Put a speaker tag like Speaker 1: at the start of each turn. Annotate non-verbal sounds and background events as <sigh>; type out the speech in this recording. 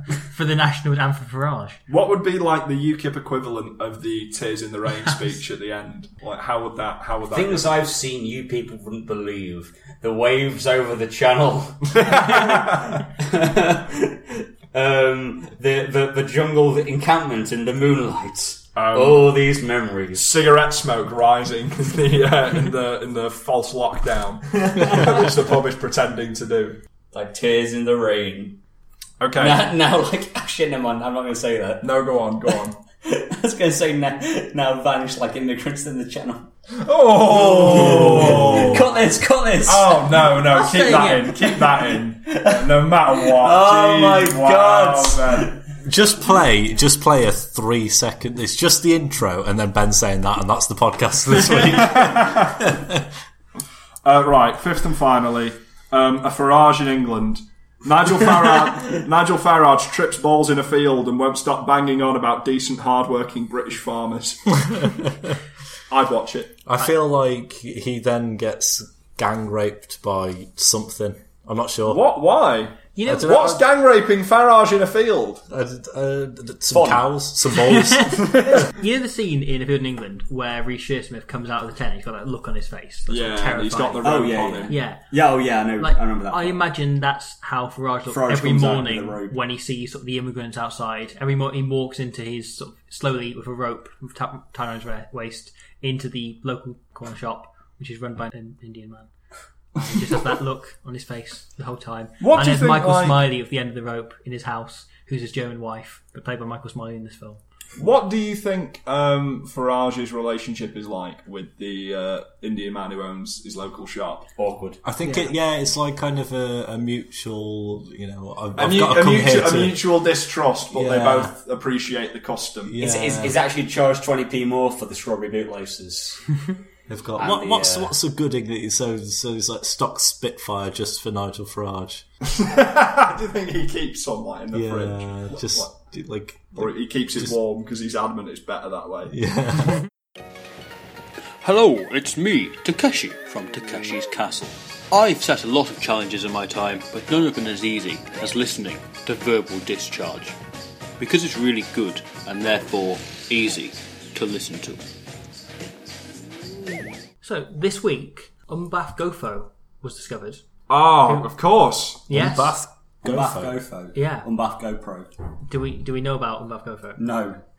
Speaker 1: for the National and for Farage.
Speaker 2: What would be like the UKIP equivalent of the Tears in the Rain speech at the end? Like, how would that? How would that?
Speaker 3: Things I've seen you people wouldn't believe. The waves over the <laughs> channel. um, the, the, the jungle encampment in the moonlight. all these memories.
Speaker 2: cigarette smoke rising in the uh, in the in the false lockdown, which the pub is pretending to do.
Speaker 3: Like tears in the rain.
Speaker 2: Okay,
Speaker 3: Now, now like, oh, shit, never mind, I'm not going to say that.
Speaker 2: no, go on, go on.
Speaker 3: I was going to say now, now vanish like immigrants in the channel.
Speaker 2: Oh,
Speaker 3: Cut this, cut this! <laughs>
Speaker 2: oh no, no, keep
Speaker 3: saying
Speaker 2: that
Speaker 3: it.
Speaker 2: in, keep that in, no matter what.
Speaker 3: <laughs> Oh
Speaker 2: Jeez,
Speaker 3: my
Speaker 2: wow,
Speaker 3: God.
Speaker 2: man.
Speaker 4: Just play, just play a three second. It's just the intro, and then Ben saying that, and that's the podcast this week.
Speaker 2: Uh, right, fifth and finally, um, a Farage in England. Nigel
Speaker 3: <laughs>
Speaker 2: Farage, Nigel Farage trips balls in a field and won't stop banging on about decent, hard-working British
Speaker 3: <laughs>
Speaker 2: farmers. I'd watch it.
Speaker 4: I feel like he then gets gang raped by something. I'm not sure.
Speaker 2: What? Why?
Speaker 1: You know,
Speaker 4: I dunno.
Speaker 2: What's gang raping Farage in a field?
Speaker 4: Uh, uh, some cows,
Speaker 2: <laughs>
Speaker 4: some balls.
Speaker 1: you know the scene in A Field in England where Reece Shearsmith comes out of the tent. He's got that look on his face. That's like terrifying.
Speaker 2: he's got the rope
Speaker 3: Oh, yeah,
Speaker 2: on
Speaker 3: yeah.
Speaker 2: him.
Speaker 1: yeah.
Speaker 3: Yeah, oh yeah, I know.
Speaker 1: Like,
Speaker 3: I remember that. part.
Speaker 1: imagine that's how Farage looks
Speaker 3: Farage
Speaker 1: every
Speaker 3: comes out with a
Speaker 1: morning
Speaker 3: rope.
Speaker 1: when he sees sort of the immigrants outside. Every morning he walks into his sort of slowly with a rope tied around his wa- waist into the local corner shop, which is run by an Indian man. And he just has that look on his face the whole time.
Speaker 2: What
Speaker 1: and
Speaker 2: do you
Speaker 1: there's
Speaker 2: think,
Speaker 1: Michael
Speaker 2: like-
Speaker 1: Smiley at the end of the rope in his house, who's his German wife, but played by Michael Smiley in this film.
Speaker 2: What do you think um, Farage's relationship is like with the uh, Indian man who owns his local shop?
Speaker 3: awkward.
Speaker 4: I think yeah. it yeah, it's like kind of a, a mutual, you know, I've,
Speaker 2: A,
Speaker 4: I've
Speaker 2: mu-
Speaker 4: got
Speaker 2: a
Speaker 4: to come
Speaker 2: mutu-
Speaker 4: here
Speaker 2: a
Speaker 4: to.
Speaker 2: mutual distrust, but they
Speaker 4: Yeah.
Speaker 2: both appreciate the custom. <laughs>
Speaker 4: yeah,
Speaker 3: It's, it's, it's actually charged 20p more for the strawberry <laughs> bootlaces.
Speaker 4: they've got what,
Speaker 3: the,
Speaker 4: what's
Speaker 3: uh,
Speaker 4: what's a good English? So so it's like stock Spitfire just for Nigel Farage.
Speaker 2: do you think he keeps some like, in the
Speaker 4: Yeah,
Speaker 2: fridge?
Speaker 4: just
Speaker 2: What-
Speaker 4: like
Speaker 2: Or he keeps it
Speaker 4: <laughs>
Speaker 2: warm because he's adamant it's better that way.
Speaker 5: Hello, it's me, Takeshi, from Takeshi's Castle. I've set a lot of challenges in my time, but none of them as easy as listening to verbal discharge. Because it's really good and therefore easy to listen to.
Speaker 1: So this week, Umbath Gofo was discovered.
Speaker 2: Oh, of course.
Speaker 1: Yes.
Speaker 3: Unbath GoPro.
Speaker 1: Yeah.
Speaker 3: Unbath GoPro.
Speaker 1: Do we do we know about Umbath Gofo?
Speaker 3: No.